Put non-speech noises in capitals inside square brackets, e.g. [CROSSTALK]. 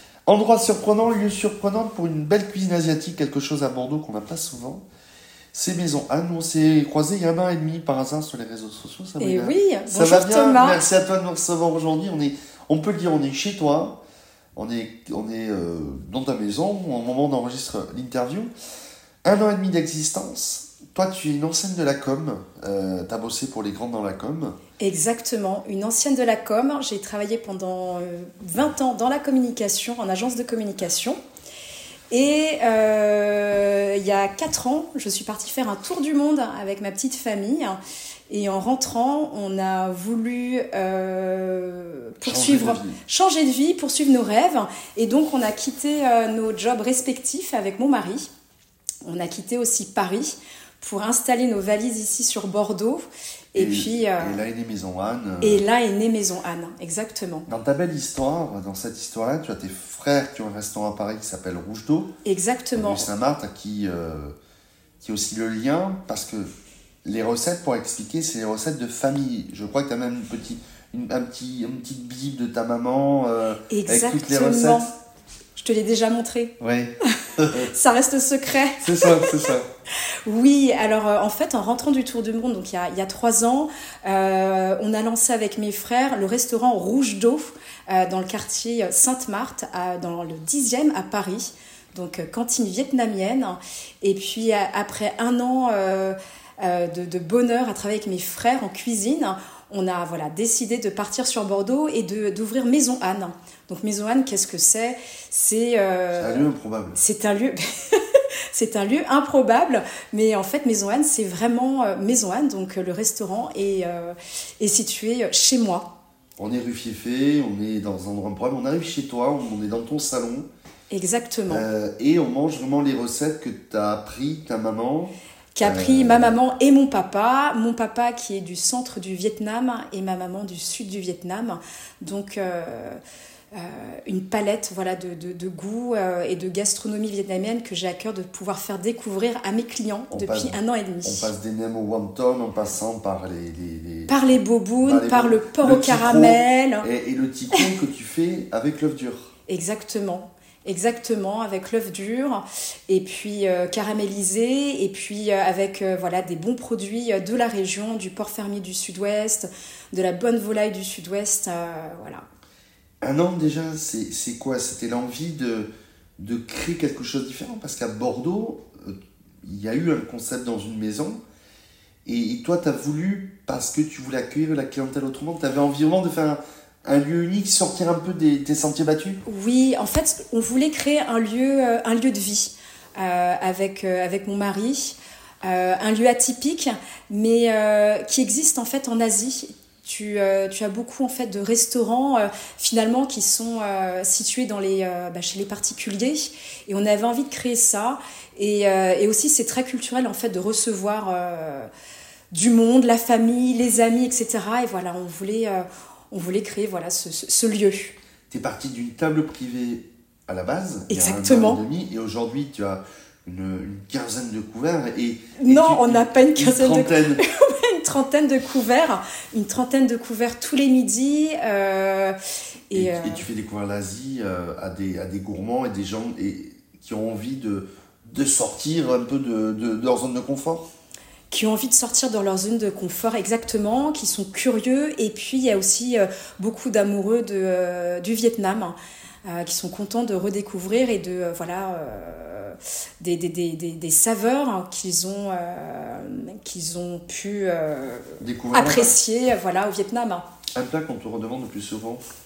Endroit surprenant, lieu surprenant pour une belle cuisine asiatique, quelque chose à Bordeaux qu'on n'a pas souvent. C'est Maison Anne, on s'est croisés il y a un an et demi par hasard sur les réseaux sociaux, ça Et Sabrina. Eh oui, Oh Ça bonjour va bien Thomas. Merci à toi de nous recevoir aujourd'hui. On, est, on peut le dire, on est chez toi, on est, on est euh, dans ta maison au moment où on enregistre l'interview. Un an et demi d'existence. Toi, tu es une ancienne de la com. Euh, tu as bossé pour les grandes dans la com. Exactement, une ancienne de la com. J'ai travaillé pendant euh, 20 ans dans la communication, en agence de communication. Et euh, il y a 4 ans, je suis partie faire un tour du monde avec ma petite famille. Et en rentrant, on a voulu euh, poursuivre, Changer de vie. changer de vie, poursuivre nos rêves. Et donc, on a quitté euh, nos jobs respectifs avec mon mari. On a quitté aussi Paris pour installer nos valises ici sur Bordeaux. Et, puis, euh, et là, il est Maison Anne. et là est née Maison Anne, exactement. euh. Dans ta belle histoire, dans cette histoire-là, tu as tes frères qui ont un restaurant à Paris qui s'appelle Rouge d'eau, Exactement. rue Saint-Martin, qui, euh, qui est aussi le lien, parce que les recettes, pour expliquer, c'est les recettes de famille. Je crois que tu as même une, petite- une, un petit, une petite bible de ta maman, euh, avec toutes les Exactement. recettes. Je te l'ai déjà montré. Ouais, Ça reste secret. c'est ça, c'est ça. Oui, alors euh, en fait, en rentrant du Tour du Monde, donc il y a, il y a trois ans, euh, on a lancé avec mes frères le restaurant Rouge d'eau euh, dans le quartier Sainte-Marthe, à- dans le 10e à Paris. Donc euh, cantine vietnamienne. Et puis a- après un an euh, euh, de, de bonheur à travailler avec mes frères en cuisine, on a voilà décidé de partir sur Bordeaux et de- d'ouvrir Maison Anne. Donc Maison Anne, qu'est-ce que c'est C'est C'est [LAUGHS] euh, un lieu improbable. c'est un lieu. [LAUGHS] C'est un lieu improbable, mais en fait, Maison Anne, c'est vraiment euh, Maison Anne, donc euh, le restaurant est, euh, est situé euh, chez moi. On est rue Fieffé, on est dans un endroit improbable, on arrive chez toi, on est dans ton salon, Exactement. euh, et on mange vraiment les recettes que tu as appris ta maman. Qu'a pris euh, ma maman et mon papa. Mon papa qui est du centre du Vietnam et ma maman du sud du Vietnam. Donc, euh, euh, une palette voilà, de, de, de goûts euh, et de gastronomie vietnamienne que j'ai à cœur de pouvoir faire découvrir à mes clients On depuis passe- un an et demi. On passe des nems au wonton en passant par les. les- les- Par les Par bobounes, les par le bobounes. porc Le au petit croc. caramel. Et, et le tico que tu fais avec l'œuf dur. Exactement. Exactement, avec l'œuf dur, et puis euh, caramélisé, et puis euh, avec euh, voilà des bons produits euh, de la région, du porc fermier du sud-ouest, de la bonne volaille du sud-ouest, euh, voilà. Un an déjà, c'est c'est quoi C'était l'envie de, de créer quelque chose de différent Parce qu'à Bordeaux, euh, il y a eu un concept dans une maison. Et, et toi, tu as voulu, parce que tu voulais accueillir la clientèle autrement, tu avais envie vraiment de faire un, un lieu unique, sortir un peu des, des sentiers battus Oui, en fait, on voulait créer un lieu, euh, un lieu de vie euh, avec, euh, avec mon mari, euh, un lieu atypique, mais euh, qui existe en fait en Asie. Tu, euh, tu as beaucoup en fait de restaurants euh, finalement qui sont euh, situés dans les, euh, bah, chez les particuliers et on avait envie de créer ça et, euh, et aussi c'est très culturel en fait de recevoir euh, du monde, la famille, les amis, etc. Et voilà, on voulait, euh, on voulait créer voilà ce- ce- ce lieu. Tu es parti d'une table privée à la base, il y a un an Exactement. et demi, et aujourd'hui, tu as une, une quinzaine de couverts. Et, et Non, tu- on n'a pas une une quinzaine de trentaine. une trentaine de couverts, une trentaine de couverts tous les midis. euh, Et, et, euh, et tu fais découvrir l'Asie euh, à, des, à des gourmands et des gens et, qui ont envie de, de sortir un peu de, de, de leur zone de confort. qui ont envie de sortir de leur zone de confort exactement, qui sont curieux. Et puis il y a aussi euh, beaucoup d'amoureux de, euh, du Vietnam hein, euh, qui sont contents de redécouvrir et de euh, voilà euh, des, des, des, des, des saveurs hein, qu'ils ont euh, qu'ils ont pu euh, Découvrir un- apprécier euh, voilà au Vietnam. hein. un plat qu'on te redemande le plus souvent,